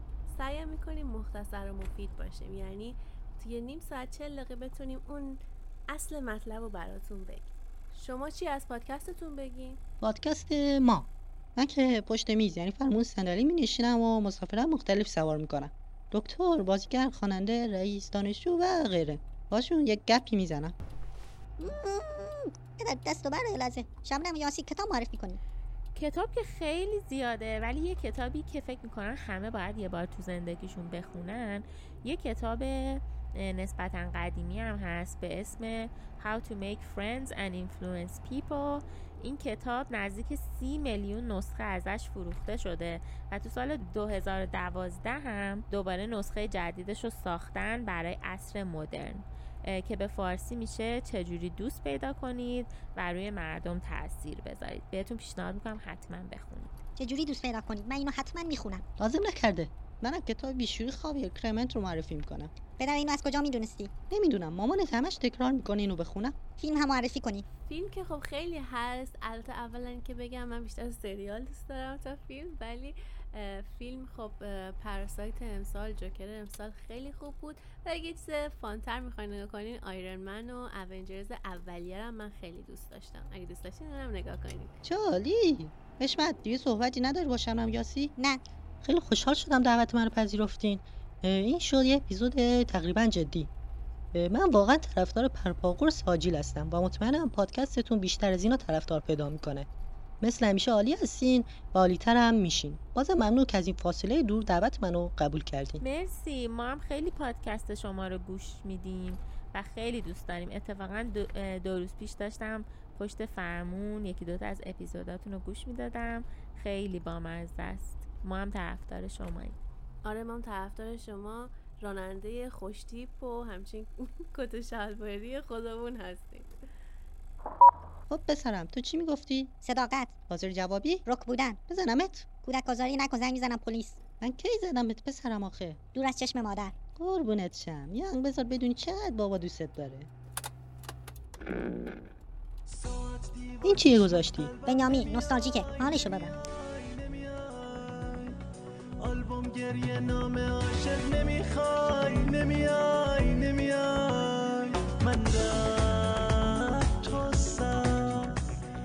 سعی میکنیم مختصر و مفید باشیم یعنی توی نیم ساعت چه دقیقه بتونیم اون اصل مطلب رو براتون بگیم شما چی از پادکستتون بگین؟ پادکست ما من که پشت میز یعنی فرمون صندلی می نشینم و مسافران مختلف سوار میکنم دکتر بازیگر خواننده رئیس دانشجو و غیره باشون یک گپی میزنم پدر دست و بره لازه شبنم یاسی کتاب معرفی کنی کتاب که خیلی زیاده ولی یه کتابی که فکر میکنن همه باید یه بار تو زندگیشون بخونن یه کتاب اه، نسبتا قدیمی هم هست به اسم How to Make Friends and Influence People این کتاب نزدیک سی میلیون نسخه ازش فروخته شده و تو سال 2012 هم دوباره نسخه جدیدش رو ساختن برای عصر مدرن اه، که به فارسی میشه چجوری دوست پیدا کنید و روی مردم تاثیر بذارید بهتون پیشنهاد میکنم حتما بخونید چجوری دوست پیدا کنید من اینو حتما میخونم لازم نکرده منم کتاب بیشوری خواب کرمنت رو معرفی میکنم پدر اینو از کجا میدونستی نمیدونم مامانت همش تکرار میکنه اینو بخونم فیلم هم معرفی کنی فیلم که خب خیلی هست البته اولا که بگم من بیشتر سریال دوست دارم تا فیلم ولی اه، فیلم خب اه، پرسایت امسال جوکر امسال خیلی خوب بود و اگه یه چیز فانتر میخواین نگاه کنین آیرون من و اونجرز اولیه رو هم من خیلی دوست داشتم اگه دوست داشتین اونم نگاه کنین جالی حشمت دیگه صحبتی نداری با شمرم یاسی نه خیلی خوشحال شدم دعوت منو پذیرفتین اه، این شد یه اپیزود تقریبا جدی اه، من واقعا طرفدار پرپاقورس آجیل هستم و مطمئنم پادکستتون بیشتر از اینا طرفدار پیدا میکنه مثل همیشه عالی هستین و عالیتر هم میشین بازم ممنون که از این فاصله دور دعوت منو قبول کردین مرسی ما هم خیلی پادکست شما رو گوش میدیم و خیلی دوست داریم اتفاقا دو, اه، دو روز پیش داشتم پشت فرمون یکی دوتا از اپیزوداتون رو گوش میدادم خیلی بامزه است ما هم طرفدار شماییم آره من طرفدار شما راننده خوشتیپ و همچنین کت و شلواری خودمون هستیم خب پسرم تو چی میگفتی صداقت حاضر جوابی رک بودن بزنمت کودک آزاری نکن زنگ میزنم پلیس من کی زدمت پسرم آخه دور از چشم مادر قربونت شم یعنی بذار بدونی چقدر بابا دوستت داره این چیه گذاشتی بنیامی نوستالژیکه حالشو ببر آلبوم گریه نام عاشق نمیخوای نمیای نمیای من در تو سر